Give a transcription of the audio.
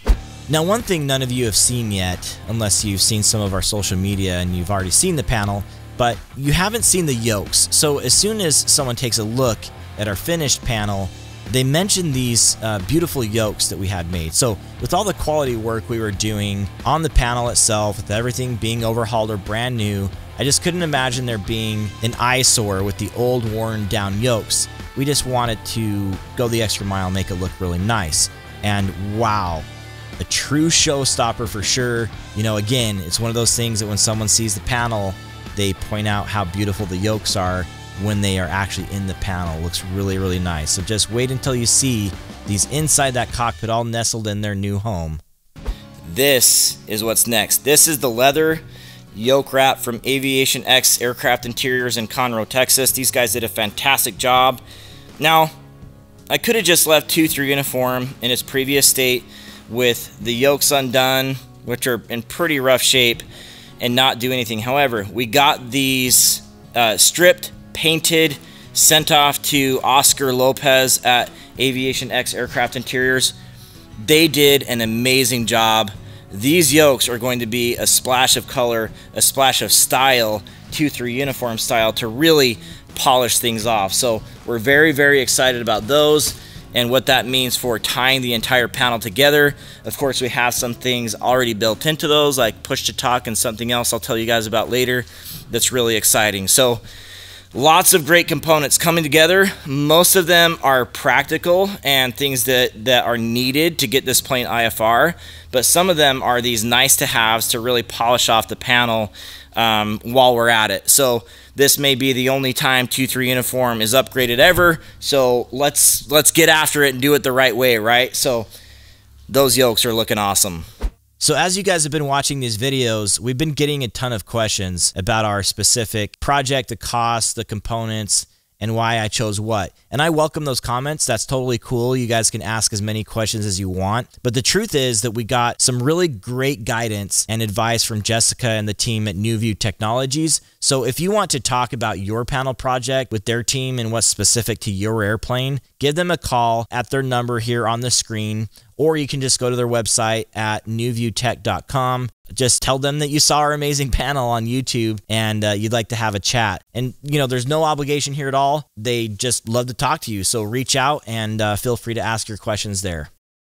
Now, one thing none of you have seen yet, unless you've seen some of our social media and you've already seen the panel, but you haven't seen the yokes. So, as soon as someone takes a look at our finished panel, they mentioned these uh, beautiful yokes that we had made. So, with all the quality work we were doing on the panel itself, with everything being overhauled or brand new, I just couldn't imagine there being an eyesore with the old, worn down yokes. We just wanted to go the extra mile make it look really nice. And wow, a true showstopper for sure. You know, again, it's one of those things that when someone sees the panel, they point out how beautiful the yokes are when they are actually in the panel. Looks really, really nice. So just wait until you see these inside that cockpit all nestled in their new home. This is what's next. This is the leather yoke wrap from Aviation X Aircraft Interiors in Conroe, Texas. These guys did a fantastic job. Now, I could have just left 2-3 uniform in its previous state with the yokes undone, which are in pretty rough shape, and not do anything. However, we got these uh, stripped, painted, sent off to Oscar Lopez at Aviation X Aircraft Interiors. They did an amazing job. These yokes are going to be a splash of color, a splash of style, 2-3 uniform style to really polish things off. So we're very, very excited about those and what that means for tying the entire panel together. Of course, we have some things already built into those, like push to talk and something else I'll tell you guys about later that's really exciting. So lots of great components coming together. Most of them are practical and things that, that are needed to get this plane IFR, but some of them are these nice to haves to really polish off the panel um, while we're at it. So this may be the only time 2-3 uniform is upgraded ever. So let's let's get after it and do it the right way, right? So those yokes are looking awesome. So as you guys have been watching these videos, we've been getting a ton of questions about our specific project, the cost, the components, and why I chose what. And I welcome those comments. That's totally cool. You guys can ask as many questions as you want. But the truth is that we got some really great guidance and advice from Jessica and the team at NewView Technologies. So if you want to talk about your panel project with their team and what's specific to your airplane, give them a call at their number here on the screen, or you can just go to their website at newviewtech.com just tell them that you saw our amazing panel on YouTube and uh, you'd like to have a chat. And, you know, there's no obligation here at all. They just love to talk to you. So reach out and uh, feel free to ask your questions there.